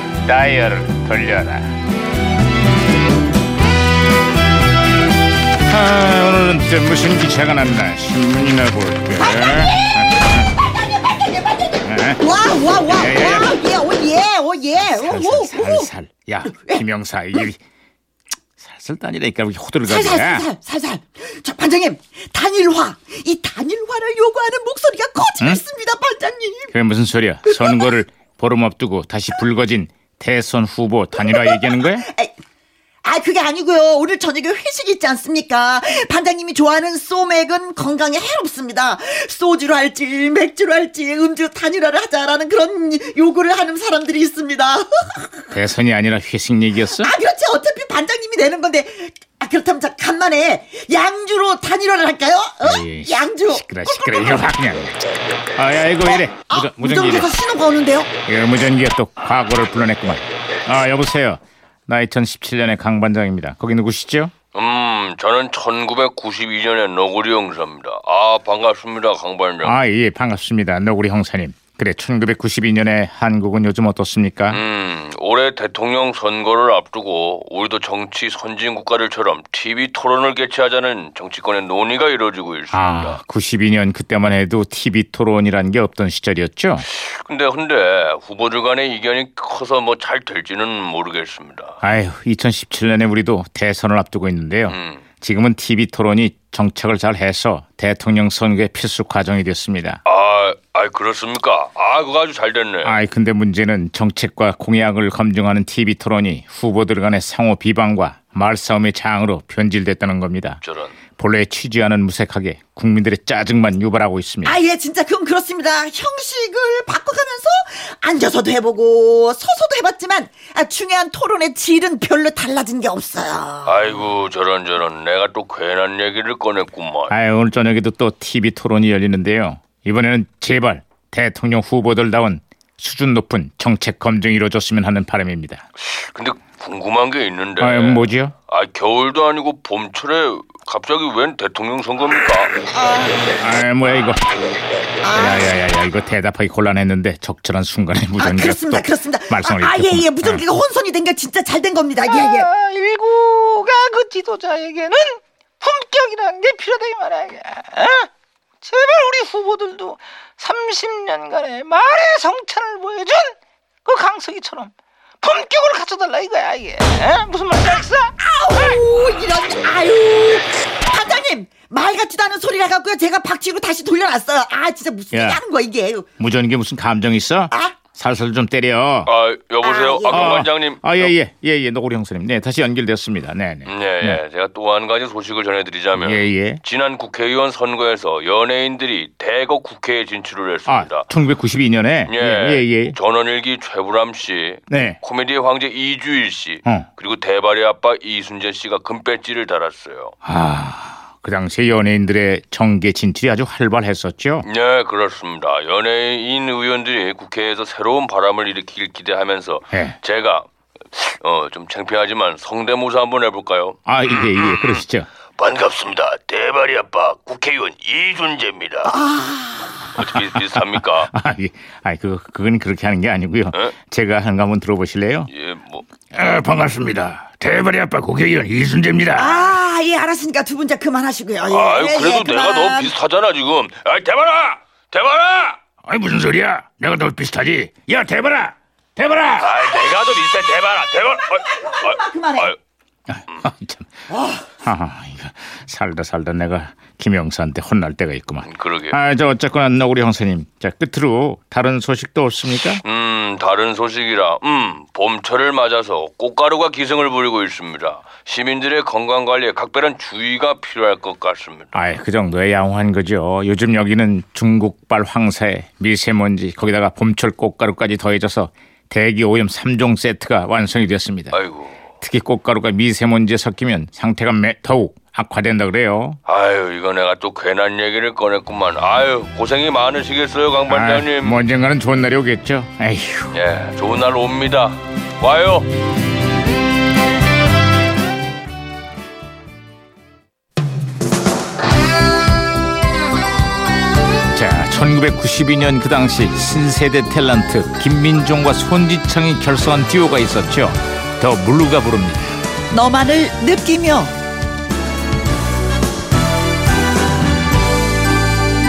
다이얼을 돌려라 아, 오늘은 또 무슨 기사가 났나 신문이나 아, 예, 볼까 와와와 와. 예, 예, 예. 예, 오 예, 오 예. 오, 오, 오. 살살살살 야 김영사 이게 살살 다니라니까 왜 호들갑이야 살살 살살. 자, 반장님. 단일화. 이 단일화를 요구하는 목소리가 커지고 음? 있습니다, 반장님. 그게 무슨 소리야? 선거를 보름 앞두고 다시 불거진 대선 후보 단일화 얘기하는 거야? 에이, 아, 그게 아니고요. 오늘 저녁에 회식 있지 않습니까? 반장님이 좋아하는 소맥은 건강에 해롭습니다. 소주로 할지 맥주로 할지 음주 단일화를 하자라는 그런 요구를 하는 사람들이 있습니다. 대선이 아니라 회식 얘기였어? 아 그렇지 어차피 반장님이 내는 건데 아 그렇다면 자 간만에 양주로 단일화를 할까요? 어? 에이, 양주 예, 시끄러 시끄러 이거 봐 그냥 아야 이거 왜 이래 아, 무전, 예. 무전기 무전기에서 신호가 오는데요 이래 이거 무전기가 또 과거를 불러냈구만 아 여보세요 나 2017년의 강반장입니다 거기 누구시죠? 음, 저는 1992년의 너구리 형사입니다. 아, 반갑습니다, 강반장. 아 예 반갑습니다 너구리 형사님 그래 1992년에 한국은 요즘 어떻습니까? 음, 올해 대통령 선거를 앞두고 우리도 정치 선진 국가들처럼 TV 토론을 개최하자는 정치권의 논의가 이루어지고 있습니다. 아 92년 그때만 해도 TV 토론이란 게 없던 시절이었죠? 근데 근데 후보들 간의 이견이 커서 뭐 잘 될지는 모르겠습니다. 아휴, 2017년에 우리도 대선을 앞두고 있는데요. 음. 지금은 TV 토론이 정착을 잘 해서 대통령 선거의 필수 과정이 됐습니다. 아, 아 그렇습니까? 아, 그거 아주 잘 됐네. 아이, 근데 문제는 정책과 공약을 검증하는 TV 토론이 후보들 간의 상호 비방과 말싸움의 장으로 변질됐다는 겁니다. 저런. 본래의 취지와는 무색하게 국민들의 짜증만 유발하고 있습니다. 아 예 진짜 그건 그렇습니다 형식을 바꿔가면서 앉아서도 해보고 서서도 해봤지만 아, 중요한 토론의 질은 별로 달라진 게 없어요 아이고, 저런 저런. 내가 또 괜한 얘기를 꺼냈구만. 아이, 오늘 저녁에도 또 TV 토론이 열리는데요. 이번에는 제발 대통령 후보들다운 수준 높은 정책 검증이 이루어졌으면 하는 바람입니다. 근데 궁금한 게 있는데. 아, 뭐지요? 아 겨울도 아니고 봄철에 갑자기 웬 대통령 선거입니까? 아 뭐야 이거 야야야야 이거 대답하기 곤란했는데 적절한 순간에 아 무전기가 그렇습니다 또 그렇습니다 말썽을 아예예 일으켰구나. 무전기가 혼선이 된 게 진짜 잘 된 겁니다 예예 아, 일구가 그 지도자에게는 품격이라는 게 필요다 이 말이야. 어? 제발 우리 후보들도 30년간의 말의 성찬을 보여준 그 강석이처럼 품격을 갖춰달라 이거야 이게. 어? 무슨 말인지 알겠어? 아우 이런 아유 반장님 말 같지도 않은 소리를 해갖고요 제가 박치고 다시 돌려놨어요 아 진짜 무슨 예. 야. 얘기 하는 거야 이게 무전기 무슨 감정 있어? 아. 살살 좀 때려 어. 아 여보세요, 아, 아, 강반장님. 예. 아예예예예 노고리 형사님 네 다시 연결됐습니다 음, 네네 예, 예. 제가 또 한 가지 소식을 전해드리자면 예예 지난 국회의원 선거에서 연예인들이 대거 국회에 아 진출을 했습니다. 1992년에 예, 예예 전원일기 최불암 씨, 네 코미디의 황제 이주일 씨, 어. 그리고 대발의 아빠 이순재 씨가 금배지를 달았어요. 아, 그 당시 연예인들의 정계 진출이 아주 활발했었죠 네, 그렇습니다. 연예인 의원들이 국회에서 새로운 바람을 일으키길 기대하면서 예. 제가 어, 좀 창피하지만 성대모사 한번 해볼까요? 아 예예 그러시죠 반갑습니다. 대발이 아빠 국회의원 이준재입니다. 아. 어떻게 비슷합니까? 아, 예. 아 그, 그건 그렇게 하는 게 아니고요 제가 한가 한번 들어보실래요? 예, 뭐 아, 반갑습니다. 대발의 아빠 국회의원 이순재입니다. 아 예 알았으니까 두 분 자 그만하시고요 예, 아, 그래도 예, 내가 그만. 너무 비슷하잖아 지금. 아, 대발아, 대발아. 아니 무슨 소리야? 내가 더 비슷하지? 야 대발아, 대발아. 아, 내가 더 비슷해. 대발아, 대발. 아, 아, 그만해. 아, 아, 참. 아, 이거 살다 살다 내가 김영사한테 혼날 때가 있구만. 그러게. 아, 저 어쨌거나 너구리 형사님, 자 끝으로 다른 소식도 없습니까? 음, 다른 소식이라, 음, 봄철을 맞아서 꽃가루가 기승을 부리고 있습니다. 시민들의 건강 관리에 각별한 주의가 필요할 것 같습니다. 아이 그 정도의 양호한 거죠. 요즘 여기는 중국발 황사에 미세먼지 거기다가 봄철 꽃가루까지 더해져서 대기 오염 3종 세트가 완성이 됐습니다. 아이고, 특히 꽃가루가 미세먼지에 섞이면 상태가 매, 더욱 악화된다 그래요. 아유, 이거 내가 또 괜한 얘기를 꺼냈구만. 아유, 고생이 많으시겠어요, 강 아이, 반장님. 뭐 언젠가는 좋은 날이 오겠죠. 에휴. 예, 좋은 날 옵니다. 와요. 자, 1992년 그 당시 신세대 탤런트 김민종과 손지창이 결성한 듀오가 있었죠. 더 블루가 부릅니다. 너만을 느끼며